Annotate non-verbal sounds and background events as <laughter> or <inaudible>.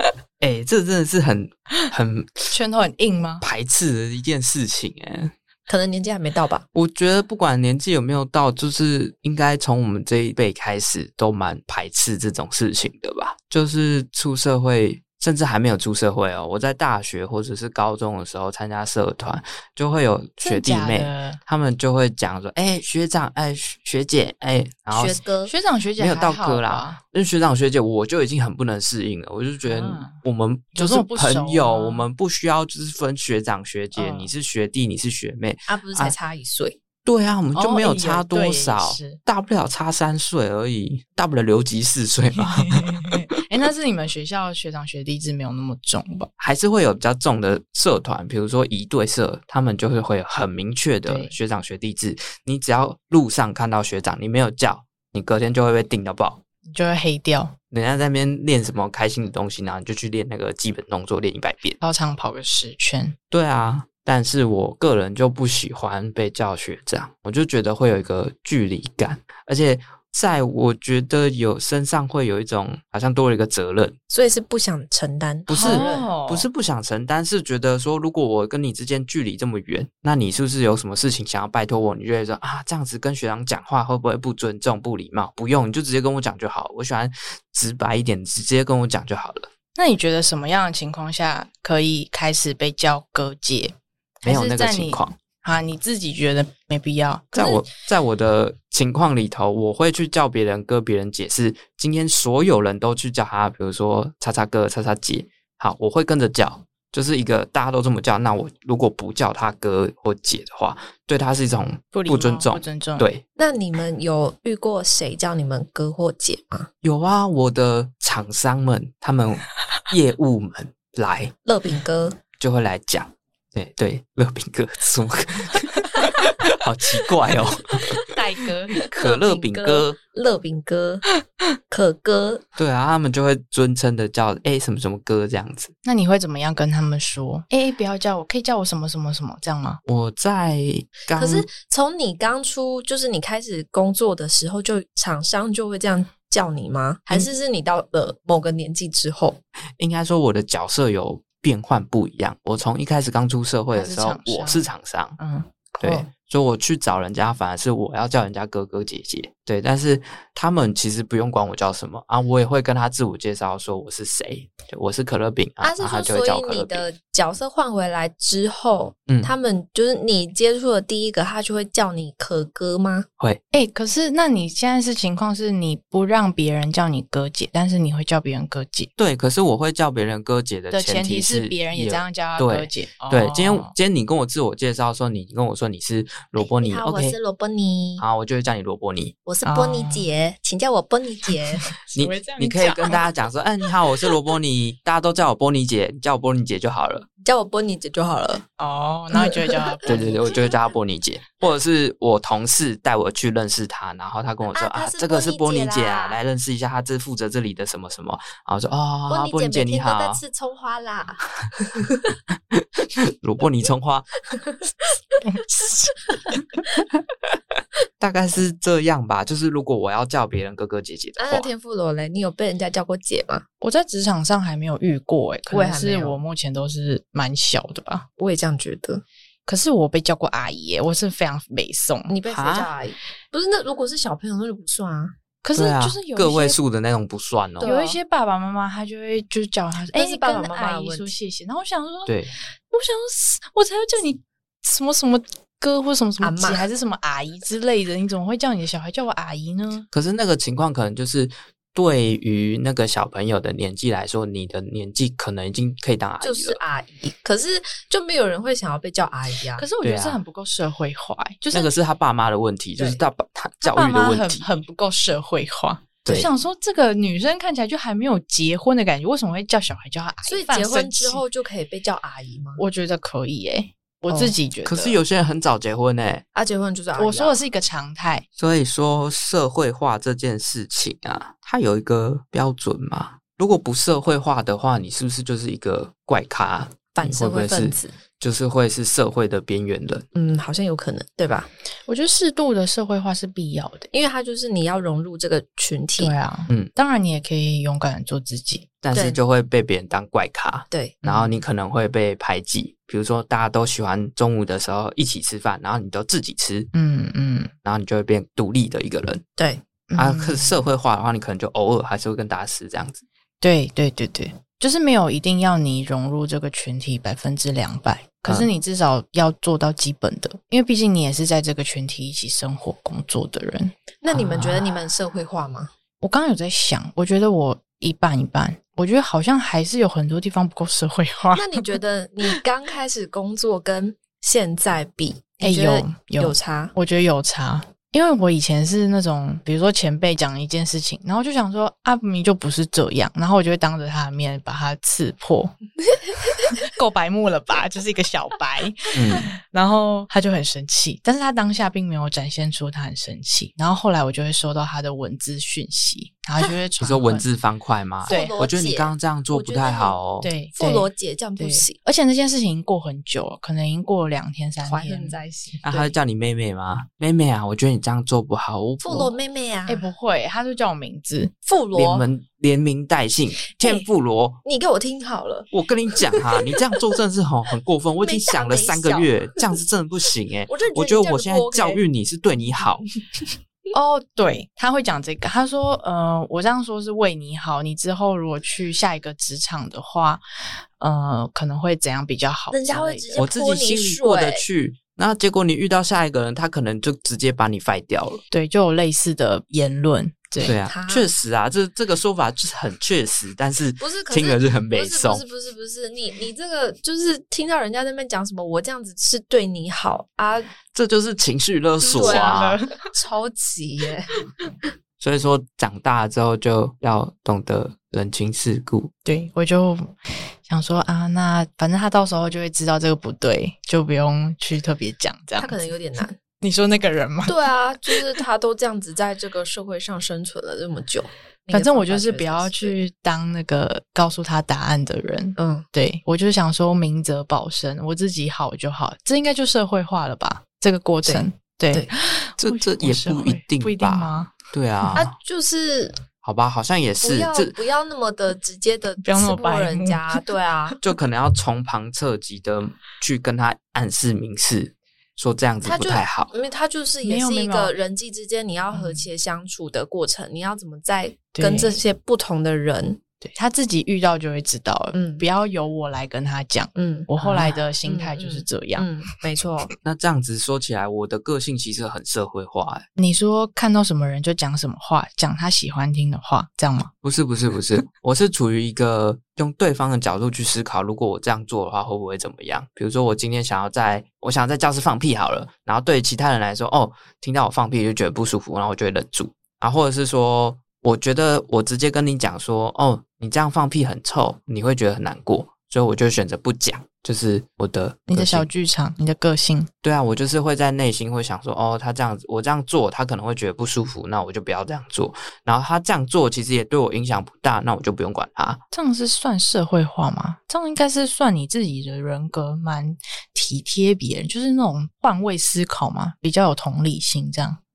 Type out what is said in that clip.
哎、这真的是很很拳头很硬吗？排斥的一件事情哎、可能年纪还没到吧？我觉得不管年纪有没有到，就是应该从我们这一辈开始都蛮排斥这种事情的吧。就是出社会，甚至还没有出社会哦。我在大学或者是高中的时候参加社团，就会有学弟真的妹假，的他们就会讲说：“哎、学长，哎、学学姐，哎、然后学哥，学长学姐没有还到好哥啦吧，，那学长学姐我就已经很不能适应了，我就觉得啊我们就有这是么不熟朋友，吗我们不需要就是分学长学姐，嗯你是学弟，你是学妹，啊，不是才差一岁，对啊，我们就哦没有也差对多也少，是大不了差三岁而已，大不了留级四岁 <laughs> 嘛，哎、那是你们学校学长学弟制没有那么重吧？还是会有比较重的社团，比如说一对社，他们就是会有很明确的对学长学弟制，你只要路上看到学长，你没有叫，你隔天就会被定到爆。你就会黑掉，人家在那边练什么开心的东西，然后你就去练那个基本动作，练一百遍。操场跑个十圈。对啊，但是我个人就不喜欢被叫学长，我就觉得会有一个距离感，而且在我觉得有身上会有一种好像多了一个责任，所以是不想承担。不是、哦不是不想承担，是觉得说如果我跟你之间距离这么远，那你是不是有什么事情想要拜托我？你就会说啊，这样子跟学长讲话会不会不尊重、不礼貌？不用，你就直接跟我讲就好。我喜欢直白一点，直接跟我讲就好了。那你觉得什么样的情况下可以开始被叫哥姐？没有还是那个在情你况。啊？你自己觉得没必要？可在是我在我的情况里头，我会去叫别人跟别人解释，今天所有人都去叫他，比如说叉叉哥、叉叉姐，好，我会跟着叫，就是一个大家都这么叫，那我如果不叫他哥或姐的话，对他是一种不礼不貌尊重不。尊重。，对，那你们有遇过谁叫你们哥或姐吗？有啊，我的厂商们，他们 <laughs> 业务们来乐饼哥，就会来讲，对对，乐饼哥，什么 <laughs> 好奇怪 <laughs> 哦，戴哥可乐饼哥。乐饼哥，可哥，对啊，他们就会尊称的叫哎、什么什么哥这样子。 <laughs> 那你会怎么样跟他们说？哎、不要叫我，可以叫我什么什么什么这样吗？我在刚可是从你刚出，就是你开始工作的时候，就厂商就会这样叫你嗯吗？还是是你到了某个年纪之后？应该说我的角色有变换不一样。我从一开始刚出社会的时候他是，厂商我是厂商，嗯，对，哦所以我去找人家，反而是我要叫人家哥哥姐姐，对。但是他们其实不用管我叫什么啊，我也会跟他自我介绍说我是谁，对我是可乐饼啊，啊，是然后他说，就会所叫我以可你乐饼。的角色换回来之后，嗯他们就是你接触的第一个，他就会叫你可哥吗？哎、可是那你现在是情况是你不让别人叫你哥姐，但是你会叫别人哥姐对，可是我会叫别人哥姐的的前前提是是别人也有这样叫他对哥姐。对哦，今天今天你跟我自我介绍说，你跟我说你是罗伯尼你好，我，OK，是罗伯尼，好，我啊就会叫你罗伯尼。我是波尼 <laughs> 姐，请叫我波尼姐。你只会这样你可以讲跟大家讲说，哎，你好，我是罗伯尼，大家都叫我波尼姐，你叫我波尼姐就好了。你叫我波尼姐就好了。哦，然后你就会叫他 <laughs> 对对对，我就会叫她波尼姐，或者是我同事带我去认识她，然后他跟我说啊她啊，是这个是波波尼尼姐姐啊，啦来认识一下，她这负责这里的什么什么。然后说哦，好好波波尼尼姐姐你每天都在好，吃葱花 <laughs> 啦，罗伯尼葱花，大概是这样吧。就是如果我要叫别人哥哥姐姐的啊，话那，天妇罗嘞，你有被人家叫过姐吗？我在职场上还没有遇过、欸，可我也能还没是有我目前都是蛮小的吧。我也这样觉得。可是我被叫过阿姨、欸，我是非常美颂。你被谁叫啊阿姨？不是，那如果是小朋友，那就不算啊。可是对啊就是有一些个位数的那种不算哦对。有一些爸爸妈妈他就会就是叫他说，啊哎、那是你爸跟爸妈妈的阿姨问说题谢谢。然后我想说，对，我想说嘶我才要叫你什么什么哥或什么什么阿姐嬷还是什么阿姨之类的，你怎么会叫你的小孩叫我阿姨呢？可是那个情况可能就是对于那个小朋友的年纪来说，你的年纪可能已经可以当阿姨了。就是阿姨，可是就没有人会想要被叫阿姨啊可。是我觉得对啊这很不够社会化、欸就是那个是他爸妈的问题，就是对他爸他他教爸育的妈问很题。很不够社会化。我对，想说，这个女生看起来就还没有结婚的感觉，为什么会叫小孩叫她阿姨？所以非常结婚生之气，后就可以被叫阿姨吗？我觉得可以诶、欸我哦自己觉得。可是有些人很早结婚欸呢、啊，结婚就是阿姨啊、我说的是一个常态，所以说社会化这件事情啊，它有一个标准嘛。如果不社会化的话，你是不是就是一个怪咖？反社会分你子会不会是就是会是社会的边缘人。嗯，好像有可能，对吧？我觉得适度的社会化是必要的。因为他就是你要融入这个群体，对啊，嗯，当然你也可以勇敢的做自己。但是对就会被别人当怪咖，对然后你可能会被排挤。比如说，大家都喜欢中午的时候一起吃饭，然后你都自己吃，嗯嗯，然后你就会变独立的一个人。对啊，嗯可是社会化的话，你可能就偶尔还是会跟大家吃这样子。对对对对，就是没有一定要你融入这个群体百分之两百，可是嗯你至少要做到基本的，因为毕竟你也是在这个群体一起生活工作的人。那你们觉得你们社会化吗？我刚刚有在想，我觉得我一半一半，我觉得好像还是有很多地方不够社会化。那你觉得你刚开始工作跟现在比，哎你觉得有有有差？我觉得有差，因为我以前是那种，比如说前辈讲一件事情，然后就想说阿明明就不是这样，然后我就会当着他的面把他刺破，够白目了吧？就是一个小白，嗯，然后他就很生气，但是他当下并没有展现出他很生气，然后后来我就会收到他的文字讯息，然后就会你传说文很字方块吗？对富罗姐我觉得你刚刚这样做不太好哦。，对富罗姐这样不对行，，而且那件事情已经过很久了，可能已经过了两天三怀天恨。在心。啊那他就叫你妹妹吗？妹妹啊，我觉得你这样做不好。哦我富罗妹妹啊，哎、不会，他就叫我名字，富连罗，门连名带姓，欠富罗。你给我听好了，我跟你讲哈、你这样做真的是很很过分。我已经没大想了没三个小月，这样子真的不行哎、我真的我觉觉得得我这现在样就不 OK 教育你是对你好，哦，对，他会讲这个。他说，呃，我这样说是为你好，你之后如果去下一个职场的话，呃，可能会怎样比较好之类人的？家会直接我自己心里过得去。那结果你遇到下一个人，他可能就直接把你废掉了。对，就有类似的言论。对，对啊他，确实啊，这这个说法就是很确实，但是不是可是听了是很不美是颂不。是不是不是，你你这个就是听到人家在那边讲什么，我这样子是对你好啊， <laughs> 这就是情绪勒索对啊啊。超 <laughs> 级耶，所以说，长大之后就要懂得人情世故。对我就想说啊，那反正他到时候就会知道这个不对，就不用去特别讲这样他子。可能有点难。你说那个人吗？对啊，就是他都这样子在这个社会上生存了这么 <laughs> 久，你的反正我方法就是觉不得是要对，去当那个告诉他答案的人。嗯，对我就是想说明哲保身，我自己好就好，这应该就社会化了吧？这个过程，对，对这我这也我社不会一定不一定吧吗？对啊，啊，就是好吧，好像也不是要这。不要那么的直接的不要那么白目人家，对 <laughs> 啊，就可能要从旁侧击的去跟他暗示明示，说这样子他不就太好。因为他就是没也有是没一有嗯个人际之间你要和谐相处的过程，你要怎么在对跟这些不同的人，对他自己遇到就会知道了，嗯不要由我来跟他讲。嗯我后来的心态就是这样。嗯，没错，那这样子说起来，我的个性其实很社会化、欸。你说看到什么人就讲什么话，讲他喜欢听的话，这样吗？不是不是不是，我是处于一个用对方的角度去思考，如果我这样做的话，会不会怎么样？比如说，我今天想要在我想要在教室放屁好了，然后对其他人来说，哦，听到我放屁就觉得不舒服，然后我就会忍住。啊，或者是说，我觉得我直接跟你讲说，哦，你这样放屁很臭，你会觉得很难过，所以我就选择不讲，就是我的你的个性小剧场，你的个性，对啊，我就是会在内心会想说，哦，他这样子，我这样做，他可能会觉得不舒服，那我就不要这样做。然后他这样做，其实也对我影响不大，那我就不用管他。这样是算社会化吗？这样应该是算你自己的人格蛮体贴别人，就是那种换位思考嘛，比较有同理心这样。